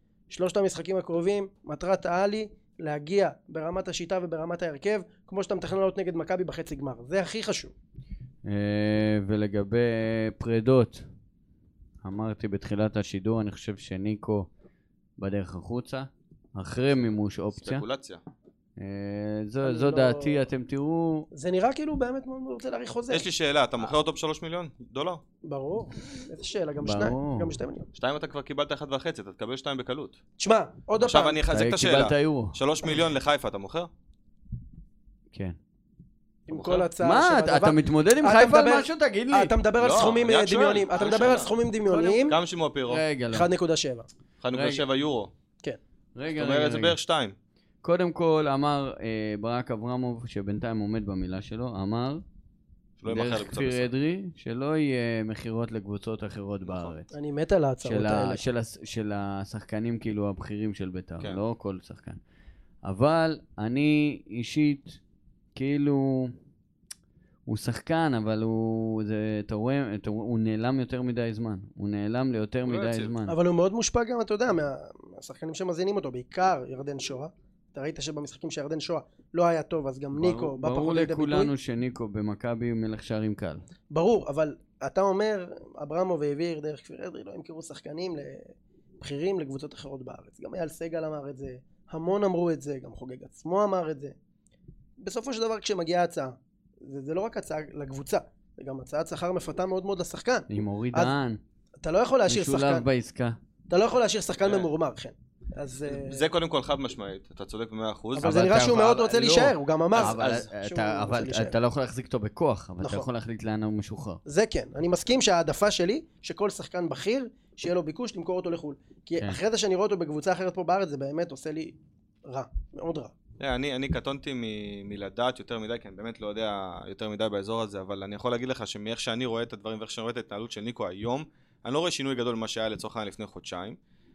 שלושת המשחקים הקרובים מטרת העל היא להגיע ברמת השיטה וברמת ההרכב כמו שאתה מתכנן לעלות נגד מכבי בחצי גמר זה הכי חשוב אה, ולגבי פרדות, אמרתי בתחילת השידור, אני חושב שניקו בדרך החוצה, אחרי מימוש אופציה. ספקולציה. אה, זו- אני זו לא- דעתי, אתם תראו... זה נראה כאילו באמת מאוד רוצה להאריך חוזה יש לי שאלה, אה. אתה מוכר אותו בשלוש מיליון דולר? ברור איזה שאלה גם ברור. שניים גם שתי מיליון שתיים אתה כבר קיבלת אחת וחצי, אתה תקבל שתיים בקלות. אה, תשמע עוד עכשיו פעם אני אחזק את אתה השאלה. אה, קיבלת יורו. שלוש מיליון לחיפה אתה מוכר? כן. עם אוקיי. כל הצעה מה, אתה- אתה מתמודד עם אתה חיפה על מדבר- משהו? תגיד לי. אתה מדבר על לא, סכומים אני אה, רק שואל, דמיוניים אתה אני מדבר שואל. על סכומים דמיוניים גם שמעון פירו, רגע, לא. 1.7 רגע. 1.7 יורו. רגע, רגע, זאת אומרת זה רגע. בערך שתיים. קודם כל, אמר אה, ברק אברמוב, שבינתיים עומד במילה שלו, אמר, שלא ימכר דרך לא לקבוצה כפיר בסדר. אדרי, שלא יהיה מכירות לקבוצות אחרות נכון. בארץ. אני מת על ההצהרות של, האלה. ה, של, הס, של השחקנים כאילו הבכירים של ביתר, כן. כן. לא כל שחקן. אבל אני אישית, כאילו, הוא שחקן, אבל הוא, זה, אתה רואה, אתה, רואה- הוא נעלם יותר מדי זמן. הוא נעלם ליותר הוא לא מדי יציב. זמן. אבל הוא מאוד מושפע גם, אתה יודע, מה- מהשחקנים שמזינים אותו, בעיקר ירדן שואה. אתה ראית שבמשחקים שירדן שואה לא היה טוב, אז גם ניקו ברור- בא ברור פחות לידי ביטוי. לכולנו שניקו במכבי הוא מלך שערים קל. ברור, אבל אתה אומר, אברמוב העביר דרך כפיר אדרי, לא ימכרו שחקנים לבכירים לקבוצות אחרות בארץ. גם אייל סגל אמר את זה, המון אמרו את זה, גם חוגג עצמו אמר את זה. בסופו של דבר כשמגיעה הצעה, זה, זה לא רק הצעה לקבוצה, זה גם הצעת שכר מפתה מאוד מאוד לשחקן. עם אורי אז דהן, אתה לא יכול להשאיר שחקן, משולב בעסקה. אתה לא יכול להשאיר שחקן כן. ממורמר, כן. אז... אה, זה קודם כל חד משמעית, אתה צודק במאה אחוז. אבל זה אבל נראה אתה- שהוא מאוד אבל- רוצה לא. להישאר, הוא גם אמר. אבל, אז- שהוא אתה, רוצה אבל להישאר. אתה לא יכול להחזיק אותו בכוח, אבל נכון. אתה יכול להחליט לאן הוא משוחרר. זה כן, אני מסכים שההעדפה שלי, שכל שחקן בכיר, שיהיה לו ביקוש למכור אותו לחו"ל. כי כן. אחרי זה שאני רואה אותו בקבוצה אחרת פה בארץ, זה באמת עושה לי רע, מאוד רע. תראה, אה, אני, אני קטונתי מ, מלדעת יותר מדי, כי אני באמת לא יודע יותר מדי באזור הזה, אבל אני יכול להגיד לך שמאיך שאני רואה את הדברים ואיך שאני רואה את ההתנהלות של ניקו היום, אני לא רואה שינוי גדול ממה שהיה לצורך העניין לפני חודשיים.